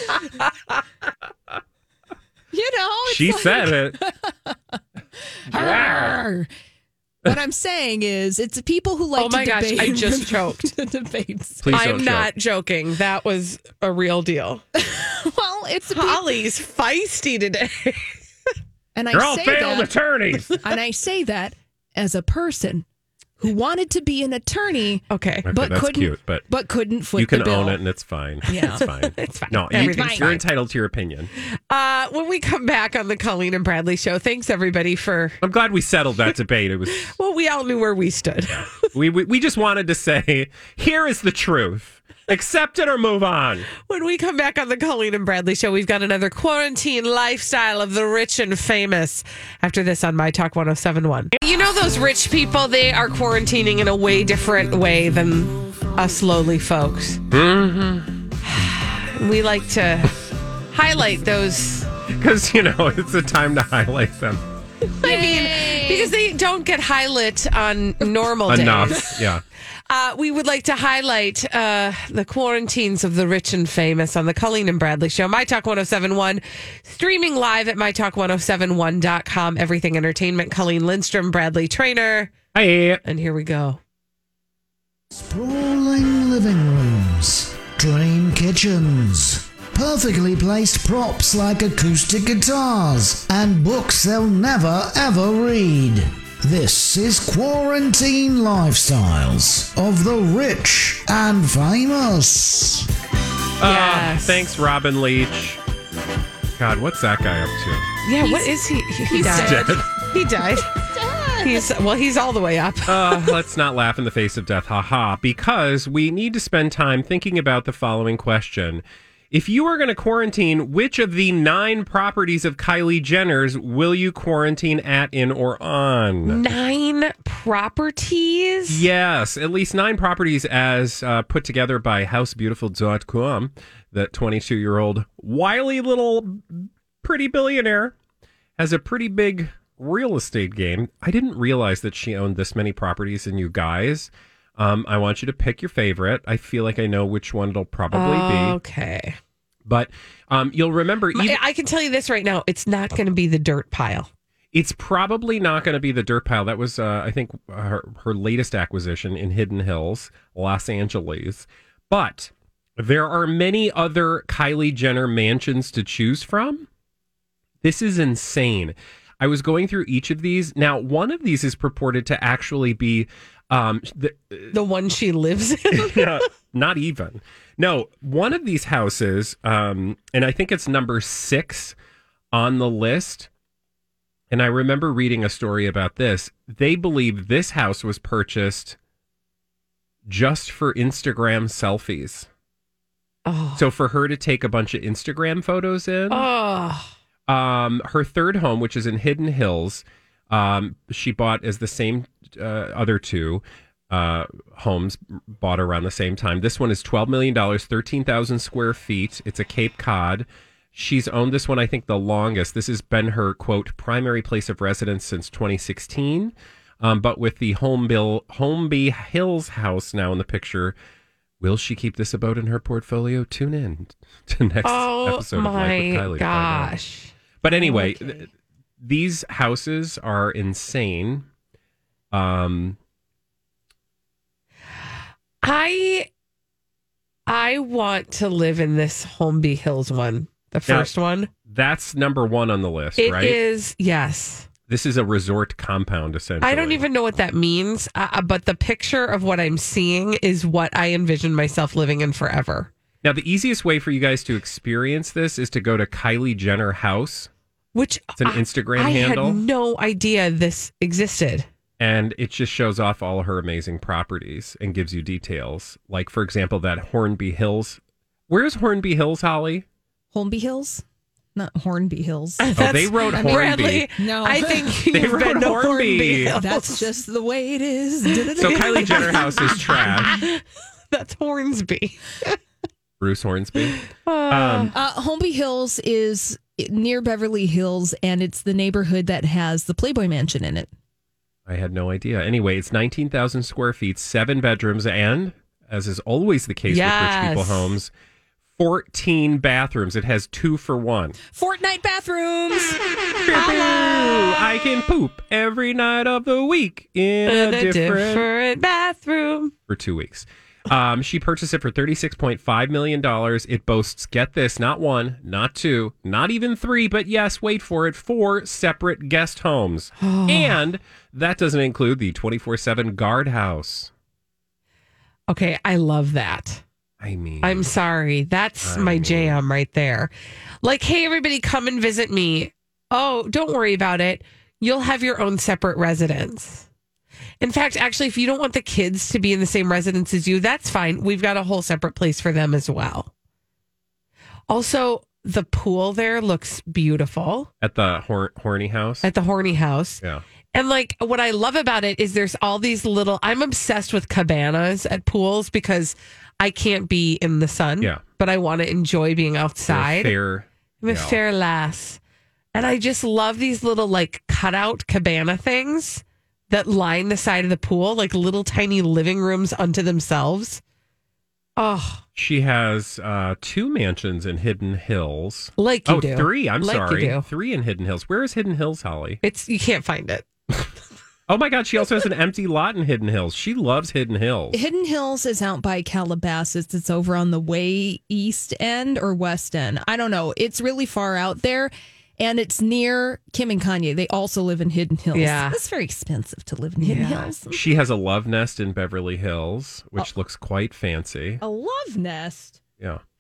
You know, it's she like- said it. Arr. What I'm saying is, it's the people who like Oh my to gosh, debate. I just choked. the debates. Please don't I'm joke. not joking. That was a real deal. Well, it's the people, Holly's feisty today. and I You're all say failed that, attorneys. and I say that as a person who wanted to be an attorney Okay. Okay, but that's couldn't, cute, but but couldn't foot you can the bill. own it and it's fine. Yeah. It's fine. it's fine. No, you, Everything's you're fine. entitled to your opinion. Uh, when we come back on the Colleen and Bradley show, thanks everybody for. I'm glad we settled that debate. It was Well, we all knew where we stood. we, we we just wanted to say here is the truth. Accept it or move on. When we come back on the Colleen and Bradley show, we've got another quarantine lifestyle of the rich and famous. After this on My Talk 1071. You know, those rich people, they are quarantining in a way different way than us lowly folks. Mm-hmm. We like to highlight those. Because you know it's a time to highlight them I mean, because they don't get highlit on normal days. enough. Yeah. Uh, we would like to highlight uh, the quarantines of the rich and famous on the Colleen and Bradley Show, My Talk 1071, streaming live at MyTalk1071.com. Everything Entertainment, Colleen Lindstrom, Bradley Trainer. Hey, uh, And here we go. Sprawling living rooms, dream kitchens, perfectly placed props like acoustic guitars, and books they'll never ever read. This is Quarantine Lifestyles of the Rich and Famous. Ah, Yes. thanks, Robin Leach. God, what's that guy up to? Yeah, what is he? He, died. dead. He died. He's well. He's all the way up. Uh, let's not laugh in the face of death, haha, because we need to spend time thinking about the following question. If you are going to quarantine, which of the nine properties of Kylie Jenner's will you quarantine at, in, or on? Nine properties. Yes, at least nine properties as uh, put together by housebeautiful.com, that 22 year old wily little pretty billionaire has a pretty big real estate game. I didn't realize that she owned this many properties, and you guys, um, I want you to pick your favorite. I feel like I know which one it'll probably Oh. be, Okay. but um, you'll remember. I- Even- I can tell you this right now. It's not going to be the dirt pile. It's probably not going to be the dirt pile. That was, uh, I think, her, her latest acquisition in Hidden Hills, Los Angeles. But there are many other Kylie Jenner mansions to choose from. This is insane. I was going through each of these. Now, one of these is purported to actually be um, the, The one she lives in. yeah, not even. No, one of these houses, um, and I think it's number six on the list. And I remember reading a story about this. They believe this house was purchased just for Instagram selfies. Oh. So for her to take a bunch of Instagram photos in. oh. Um, her third home, which is in Hidden Hills, um, she bought as the same uh, other two uh, homes bought around the same time. This one is twelve million dollars, thirteen thousand square feet. It's a Cape Cod. She's owned this one, I think, the longest. This has been her quote primary place of residence since 2016. Um, but with the home bill, Homeby Hills house now in the picture, will she keep this abode in her portfolio? Tune in to next Oh episode of Life with Kylie. to my find out. gosh. But anyway, Oh, th- these houses are insane. Um, I I want to live in this Holmby Hills one. The Now, first one. that's number one on the list, It is right? yes. This is a resort compound, essentially. I don't even know what that means, uh, uh, but the picture of what I'm seeing is what I envision myself living in forever. Now, the easiest way for you guys to experience this is to go to Kylie Jenner House, Which It's an I- Instagram I handle? had no idea this existed. and it just shows off all her amazing properties and gives you details. Like, for example, that Hornby Hills. Where's Hornby Hills, Holly? Holmby Hills? Not Hornby Hills. Oh, they wrote I mean- Hornby. Bradley, No. I think They you've wrote been to Hornby. Hornby. Hills. That's just the way it is. So Kylie Jenner House is trash. that's Hornsby. Ah. Bruce Hornsby. Um, Uh, Holmby Hills is near Beverly Hills, and it's the neighborhood that has the Playboy Mansion in it. I had no idea. Anyway, it's 19,000 square feet, seven bedrooms, and as is always the case with rich people Yes. homes, 14 bathrooms. It has two for one. Fortnite bathrooms. Pew, pew. I can poop every night of the week in In a, different, bathroom. for two weeks. Um, she purchased it for $36.5 million. It boasts, get this, not one, not two, not even three, but yes, wait for it, four separate guest homes. Oh. And that doesn't include the 24 7 guardhouse. Okay, I love that. I mean, I'm sorry. That's I my mean- jam right there. Like, hey, everybody, come and visit me. Oh, don't worry about it. You'll have your own separate residence. In fact, actually, if you don't want the kids to be in the same residence as you, that's fine. We've got a whole separate place for them as well. Also, the pool there looks beautiful at the hor- horny house. at the Horny House. yeah, And like what I love about it is there's all these little I'm obsessed with cabanas at pools because I can't be in the sun. Yeah. But I want to enjoy being outside. fair. I'm a yeah. fair lass. And I just love these little like cutout cabana things that line the side of the pool, like little tiny living rooms unto themselves. Oh, She has uh, two mansions in Hidden Hills. like you oh, do. three. I'm Like you sorry, do. three in Hidden Hills. Where is Hidden Hills, Holly? It's you can't find it. Oh my God, she also has an empty lot in Hidden Hills. She loves Hidden Hills. Hidden Hills is out by Calabasas. It's over on the way east end or west end. I don't know. It's really far out there. And it's near Kim and Kanye. They also live in Hidden Hills. Yeah. It's very expensive to live in Hidden Yeah. Hills. She has a love nest in Beverly Hills, which Oh. looks quite fancy. A love nest. Yeah.